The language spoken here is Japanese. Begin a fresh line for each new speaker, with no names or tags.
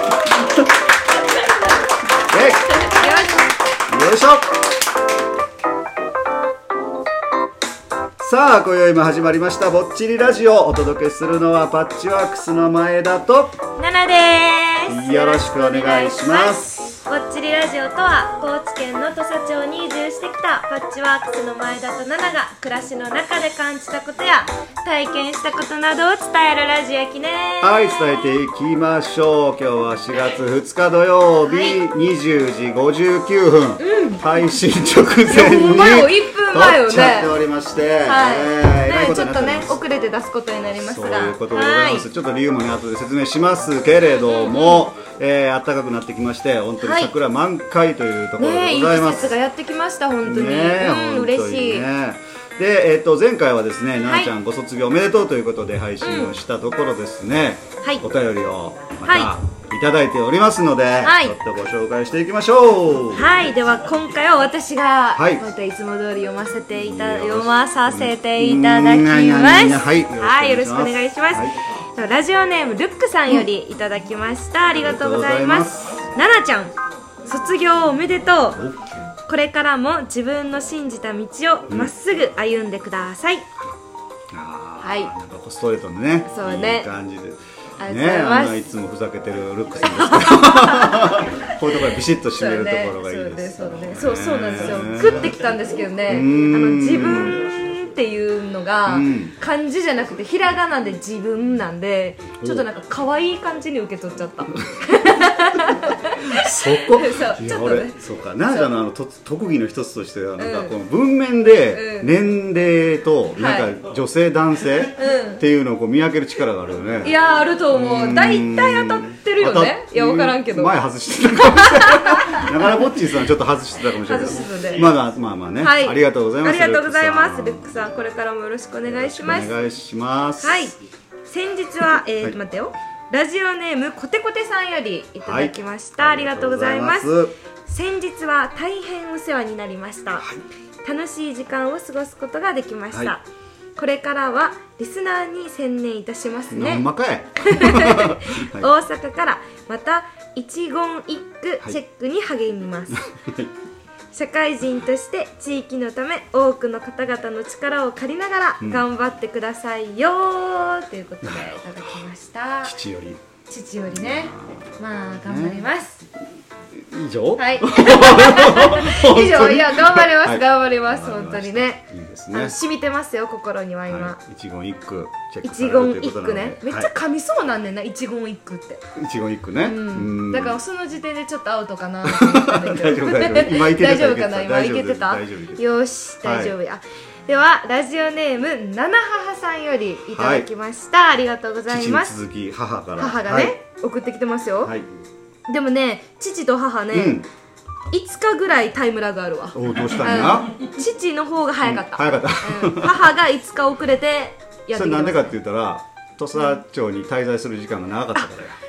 えよいしょ。さあ今宵も始まりました。ぼっちりラジオお届けするのはパッチワークスの前田と。
ナナです。
よろしくお願いします
ぼっちりラジオとは高知県の土佐町に移住してきたパッチワークスの前田とナナが暮らしの中で感じたことや体験したことなどを伝えるラジオやきね
はい伝えていきましょう。今日は4月2日土曜日、
はい。
20時59分、配信直前に
ほんまよ。1分前よね
撮っちゃっておりまして、
はい、
えー
ねちょっとね遅れて出すことになります
そう
が
いうことでございます、ちょっと理由もね後で説明しますけれども、えー暖かくなってきまして本当に桜満開というところ
ねいい
でございます、
季節がやってきました本当に、
ね
うん嬉しい、
ねで、えっと前回はですね、ななちゃんご卒業おめでとうということで配信をしたところですね、
はい。
お便りをまた、、
はい
ただいておりますので、
はい。
ちょっとご紹介していきましょう。
はい、では今回は私が
はい。
またいつも通り読ませていた、読まさせていただきます。
うん。はい。
はい、よろしくお
願いしま
す。はラジオネームルックさんよりいただきました。ありがとうございます。ななちゃん、卒業おめでとう。これからも自分の信じた道をまっすぐ歩んでください。
あー。
はい。
なんかストレートでね
そうね。
いい感じでねあんないつもふざけてるルックさんですけど。こういうところでビシッと締めるところがいいです
そうねそうね。そうそうなんですよ。
ね。
食ってきたんですけどね。あ
ん
の自分っていうのが
うん。
漢字じゃなくてひらがなで自分なんでちょっとなんか可愛い感じに受け取っちゃった。
そこ？
そうちょっとね。
そうか。なあちゃんのあのと特技の一つとしてはなんか
うん。
この文面で
うん。
年齢となんか女性男性
うん。
っていうのをこう見分ける力があるよね。
いやーあると思う。大体当たってるよ
当た
ねいや分からんけど。
前外してたかもしれない。なかなかボッチーさんちょっと外してたかもしれない。まだまあまあね、
はい。
ありがとうございます
ありがとうございます。ル
ル
ックさんこれからもよろしくお願いします。
お願いします。
はい。先日はえー
はい。
と待ってよ。ラジオネームコテコテさんよりいただきました、
はい。
ありがとうございます。先日は大変お世話になりました、楽しい時間を過ごすことができました、
はい
これからはリスナーに専念いたしますね。
まか い。
大阪からまた一言一句チェックに励みます、社会人として地域のため多くの方々の力を借りながら頑張ってくださいよーということでいただきました
父より
ねまあ頑張ります、
以上？
はい。以上いや頑張ります、
はい。
頑張ります本当にね。
いいですね。
染みてますよ心には今、
はい、一言一句チェック
一言一句ね。めっちゃ
は
噛みそうなんねんな一言一句って。
い一言一句ね、
うん、だからその時点でちょっとアウトかな
大丈夫大丈夫今いけてた
大丈夫かな今
いけてた
よし大丈夫や、ではラジオネーム七母さんよりいただきました、ありがとうございます。
続き母から。
母がね、送ってきてますよ、
はい、はい
でもね父と母ね、
うん。
5日ぐらいタイムラグあるわ。
おうどうしたんや、
うん。父の方が早かった、
早かった、
うん。母が5日遅れてやってきて
それなんでかって言ったら土佐町に滞在する時間が長かったからや